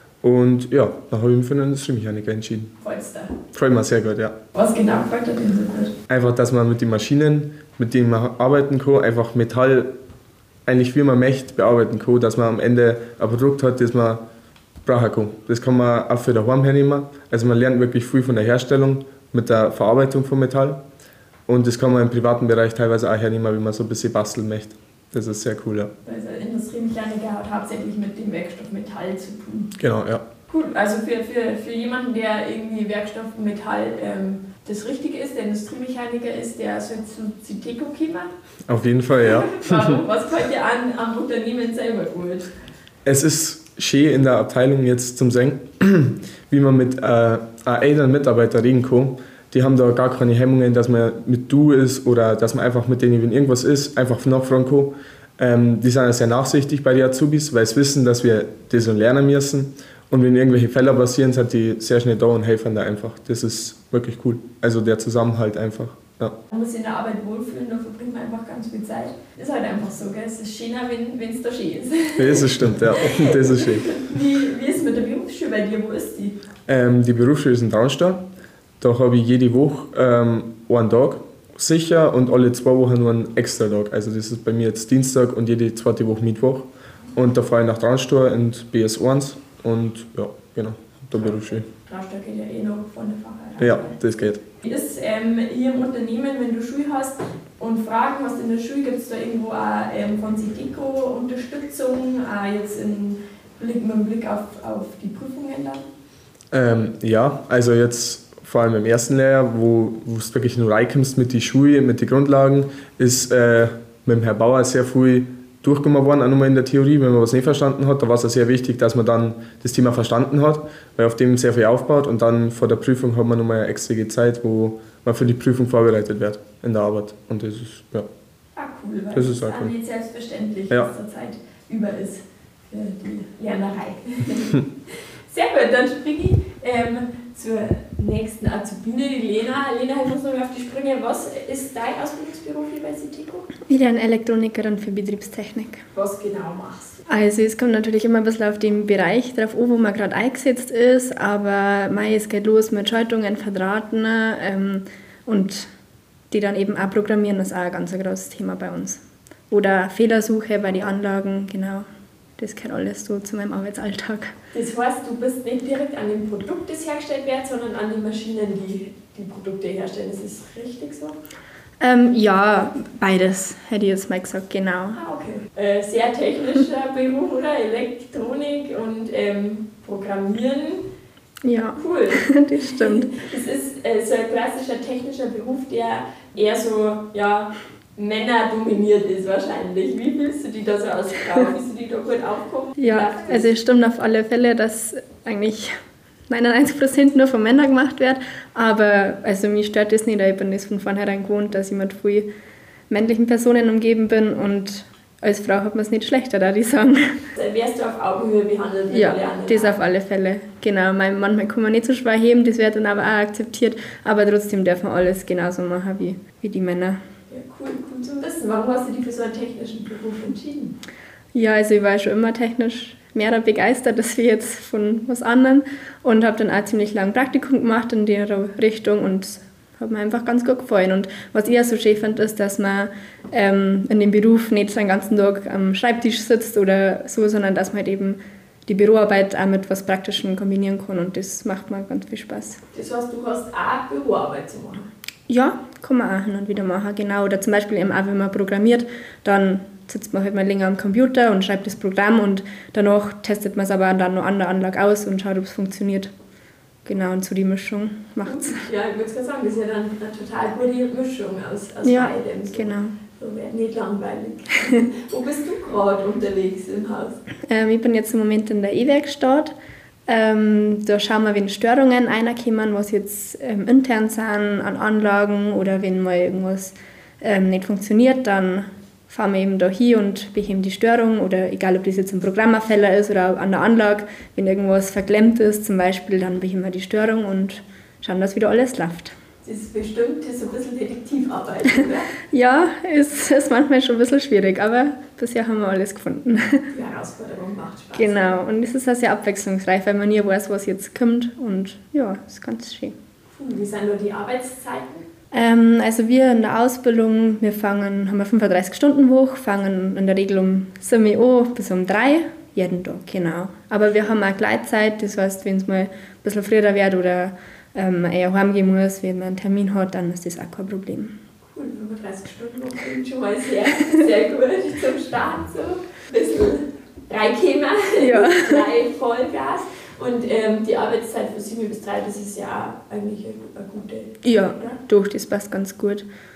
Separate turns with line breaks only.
Und ja, da habe ich mich für eine Industriemechaniker entschieden.
Freust du?
Freut mich sehr gut, ja.
Was genau gefällt dir denn so gut?
Einfach, dass man mit den Maschinen, mit denen man arbeiten kann, einfach Metall eigentlich wie man möchte bearbeiten kann, dass man am Ende ein Produkt hat, das man brauchen kann. Das kann man auch für daheim hernehmen. Also man lernt wirklich viel von der Herstellung mit der Verarbeitung von Metall. Und das kann man im privaten Bereich teilweise auch hernehmen, wie man so ein bisschen basteln möchte. Das ist sehr cool, ja.
Also Industriemechaniker hat hauptsächlich mit dem Werkstoff Metall zu tun.
Genau, ja.
Cool, also für, für, für jemanden, der irgendwie Werkstoff Metall ähm, das Richtige ist, der Industriemechaniker ist, der soll zu Citeco kommen.
Auf jeden Fall, ja.
Warum? Was gefällt dir an, am Unternehmen selber gut?
Es ist schön in der Abteilung jetzt zum Singen, wie man mit äh, älteren Mitarbeitern reden kann. Die haben da gar keine Hemmungen, dass man mit du ist oder dass man einfach mit denen, wenn irgendwas ist, einfach nachfragen kann. Ähm, die sind sehr nachsichtig bei den Azubis, weil sie wissen, dass wir das lernen müssen. Und wenn irgendwelche Fälle passieren, sind die sehr schnell da und helfen da einfach. Das ist wirklich cool. Also der Zusammenhalt einfach. Ja.
Man muss sich in der Arbeit wohlfühlen, da verbringt man einfach ganz viel Zeit. Ist halt einfach so, gell? es ist schöner, wenn es da schön ist.
Das ist stimmt, ja. Das ist schön.
Wie, wie ist es mit der Berufsschule bei dir? Wo ist die?
Ähm, die Berufsschule ist in Traunstein. Da habe ich jede Woche ähm, einen Tag sicher und alle zwei Wochen nur einen extra Tag. Also das ist bei mir jetzt Dienstag und jede zweite Woche Mittwoch. Und da fahre ich nach Traunstein in BS1 und ja, genau, da Berufsschule.
Traunstein geht ja eh noch von der Fachheit.
Ja, das geht.
Wie ist ähm, hier im Unternehmen, wenn du Schule hast und Fragen hast in der Schule, gibt es da irgendwo auch ähm, von Sideco Unterstützung, auch jetzt in Blick, mit Blick auf, auf die Prüfungen dann?
Ähm, ja, also jetzt vor allem im ersten Lehrjahr, wo, du wirklich nur reinkommst mit den Schulen, mit den Grundlagen, ist äh, mit dem Herr Bauer sehr viel durchgegangen worden, auch nochmal in der Theorie, wenn man was nicht verstanden hat. Da war es sehr wichtig, dass man dann das Thema verstanden hat, weil auf dem sehr viel aufbaut und dann vor der Prüfung hat man nochmal eine extra Zeit, wo man für die Prüfung vorbereitet wird in der Arbeit. Und das ist, ja.
Ah, cool, weil
Das
das
ist
auch
cool.
nicht selbstverständlich,
Ja.
dass zur Zeit über ist für die Lernerei. Sehr gut, dann springe ich ähm, zur nächsten Azubine, die Lena. Lena, ich muss noch mal auf die Sprünge. Was ist dein Ausbildungsberuf hier bei Citeco?
Wieder eine Elektronikerin für Betriebstechnik.
Was genau machst du?
Also es kommt natürlich immer ein bisschen auf den Bereich drauf an, wo man gerade eingesetzt ist, aber mei, es geht los mit Schaltungen, Verdrahten ähm, und die dann eben auch programmieren, das ist auch ein ganz großes Thema bei uns. Oder Fehlersuche bei den Anlagen, genau. Das gehört alles so zu meinem Arbeitsalltag.
Das heißt, du bist nicht direkt an dem Produkt, das hergestellt wird, sondern an den Maschinen, die die Produkte herstellen. Ist das richtig so?
Ähm, ja, beides, hätte ich jetzt mal gesagt, genau.
Ah, okay. Äh, sehr technischer Beruf, oder? Elektronik und ähm, Programmieren.
Ja,
Cool.
das stimmt.
Das ist äh, so ein klassischer technischer Beruf, der eher so, ja, Männer dominiert ist wahrscheinlich. Wie fühlst du dich da so als Frau? Bist du dich da gut aufgehoben?
Ja, also es stimmt auf alle Fälle, dass eigentlich 99% nur von Männern gemacht wird. Aber also mich stört das nicht. Ich bin das von vornherein gewohnt, dass ich mit vielen männlichen Personen umgeben bin. Und als Frau hat man es nicht schlechter, da die sagen.
Äh, Wärst du auf Augenhöhe behandelt
Ja,
alle anderen?
das auf alle Fälle. Genau, mein- manchmal kann man nicht so schwer heben, das wird dann aber auch akzeptiert. Aber trotzdem darf man alles genauso machen wie, wie die Männer.
Ja, cool, cool zu wissen. Warum hast du dich für so einen technischen Beruf entschieden?
Ja, also ich war schon immer technisch mehr begeistert als wie jetzt von was anderem und habe dann auch ziemlich lang Praktikum gemacht in der Richtung und hat mir einfach ganz gut gefallen. Und was ich auch so schön finde, ist, dass man ähm, in dem Beruf nicht den ganzen Tag am Schreibtisch sitzt oder so, sondern dass man halt eben die Büroarbeit auch mit was Praktischem kombinieren kann und das macht mir ganz viel Spaß.
Das heißt, du hast auch Büroarbeit zu machen.
Ja, kann man auch hin und wieder machen, genau. Oder zum Beispiel eben auch, wenn man programmiert, dann sitzt man halt mal länger am Computer und schreibt das Programm und danach testet man es aber dann noch an der Anlage aus und schaut, ob es funktioniert. Genau, und so die Mischung macht's.
Ja, ich würde gerade sagen, das ist ja dann eine total gute Mischung aus, aus
Ja,
beidem. So.
genau.
So wird nicht langweilig. Wo bist du gerade unterwegs im Haus?
Ähm, ich bin jetzt im Moment in der E-Werkstatt. Ähm, da schauen wir, wenn Störungen reinkommen, was jetzt ähm, intern sind an Anlagen oder wenn mal irgendwas ähm, nicht funktioniert, dann fahren wir eben da hin und beheben die Störung oder egal, ob das jetzt ein Programmerfehler ist oder an der Anlage, wenn irgendwas verklemmt ist zum Beispiel, dann beheben wir die Störung und schauen, dass wieder alles läuft.
Das ist bestimmt so ein bisschen Detektivarbeit, oder?
Ja, es ist manchmal schon ein bisschen schwierig, aber bisher haben wir alles gefunden.
Die Herausforderung macht Spaß.
Genau, und es ist auch sehr abwechslungsreich, weil man nie weiß, was jetzt kommt. Und ja, ist ganz schön.
Puh, Wie sind nur die Arbeitszeiten?
Ähm, also wir in der Ausbildung, wir fangen, haben wir 35 Stunden hoch, fangen in der Regel um 7 Uhr bis um 3 jeden Tag, genau. Aber wir haben auch Gleitzeit, das heißt, wenn es mal ein bisschen früher wird oder ähm, eher heimgehen muss, wenn man einen Termin hat, dann ist das auch kein Problem.
Cool, 35 Stunden Woche schon mal sehr, sehr gut zum Start. So ein bisschen reinkämen,
Ja.
drei Vollgas. Und ähm, die Arbeitszeit von 7 bis 3, das ist ja eigentlich eine, eine gute
Ja,
oder?
doch, das passt ganz gut.